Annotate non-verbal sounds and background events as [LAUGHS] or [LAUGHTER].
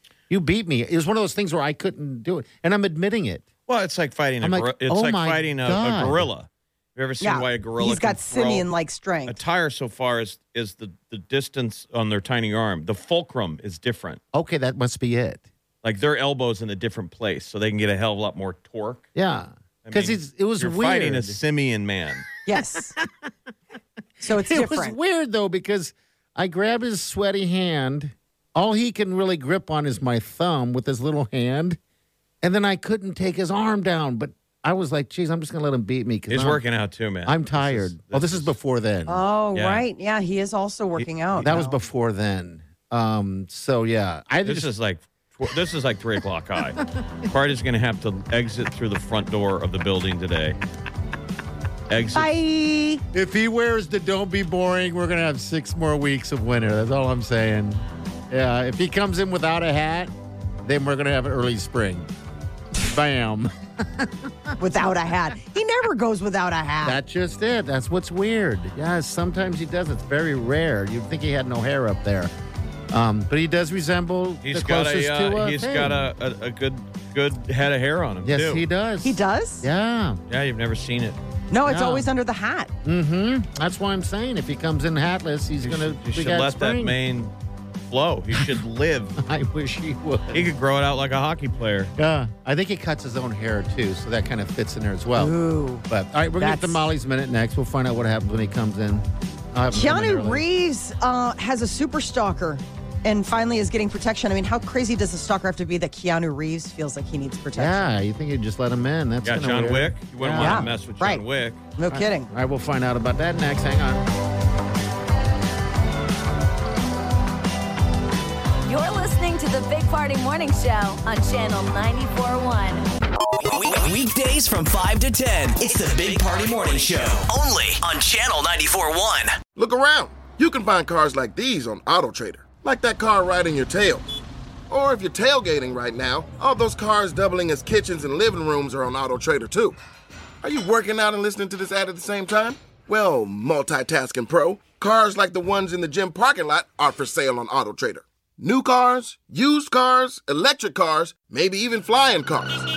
you beat me. It was one of those things where I couldn't do it, and I'm admitting it. Well, it's like fighting. A I'm like, gor- it's oh like my fighting a, a God. gorilla. You ever seen yeah, why a gorilla? he's can got throw simian like A strength. tire so far is is the the distance on their tiny arm. The fulcrum is different. Okay, that must be it. Like their elbows in a different place, so they can get a hell of a lot more torque. Yeah, I because mean, it's it was You're weird. fighting a simian [LAUGHS] man. Yes. so it's it different. was weird though because I grabbed his sweaty hand. All he can really grip on is my thumb with his little hand, and then I couldn't take his arm down. But I was like, "Geez, I'm just gonna let him beat me." Cause He's I'm, working out too, man. I'm This is- tired. oh, this is, before then. Oh Yeah. right, yeah. He is also working out. that was now. before then. Um. So yeah, I This just is like tw- this is like three o'clock [LAUGHS] high. Party's going to have to exit through the front door of the building today. Exit. Bye. If he wears the don't be boring, we're going to have six more weeks of winter. That's all I'm saying. Yeah, if he comes in without a hat, then we're going to have early spring. Bam. [LAUGHS] Without a hat, he never goes without a hat. That's just it. That's what's weird. Yeah, sometimes he does. It's very rare. You'd think he had no hair up there. Um, but he does resemble He's the got closest a to uh, a he's thing. got a, a, a good good head of hair on him Yes, too. he does. he does. Yeah. Yeah, you've never seen it. No, it's No. always under the hat. That's why I'm saying if he comes in hatless, he's You, gonna. sh- you we should got let that spring. mane flow. He should live. [LAUGHS] I wish he would. he could grow it out like a hockey player. Yeah, I think he cuts his own hair too, so that kind of fits in there as well. Ooh. But all right, we're gonna get to That's- Molly's minute next. We'll find out what happens when he comes in. I'll have him come in Keanu early. Reeves uh, has a super stalker and finally is getting protection. I mean, how crazy does a stalker have to be that Keanu Reeves feels like he needs protection? Yeah, you think you just let him in? That's Yeah, kinda John weird. Wick. You wouldn't Yeah. want to mess with John right. Wick. No kidding. All right, we'll find out about that next. Hang on. You're listening to the Big Party Morning Show on Channel 941. Weekdays from 5 to 10. It's the Big Party Morning Show. Only on Channel 94.1. Look around. You can find cars like these on AutoTrader, like that car riding your tail. Or if you're tailgating right now, all those cars doubling as kitchens and living rooms are on AutoTrader too. Are you working out and listening to this ad at the same time? Well, multitasking pro, cars like the ones in the gym parking lot are for sale on AutoTrader. New cars, used cars, electric cars, maybe even flying cars.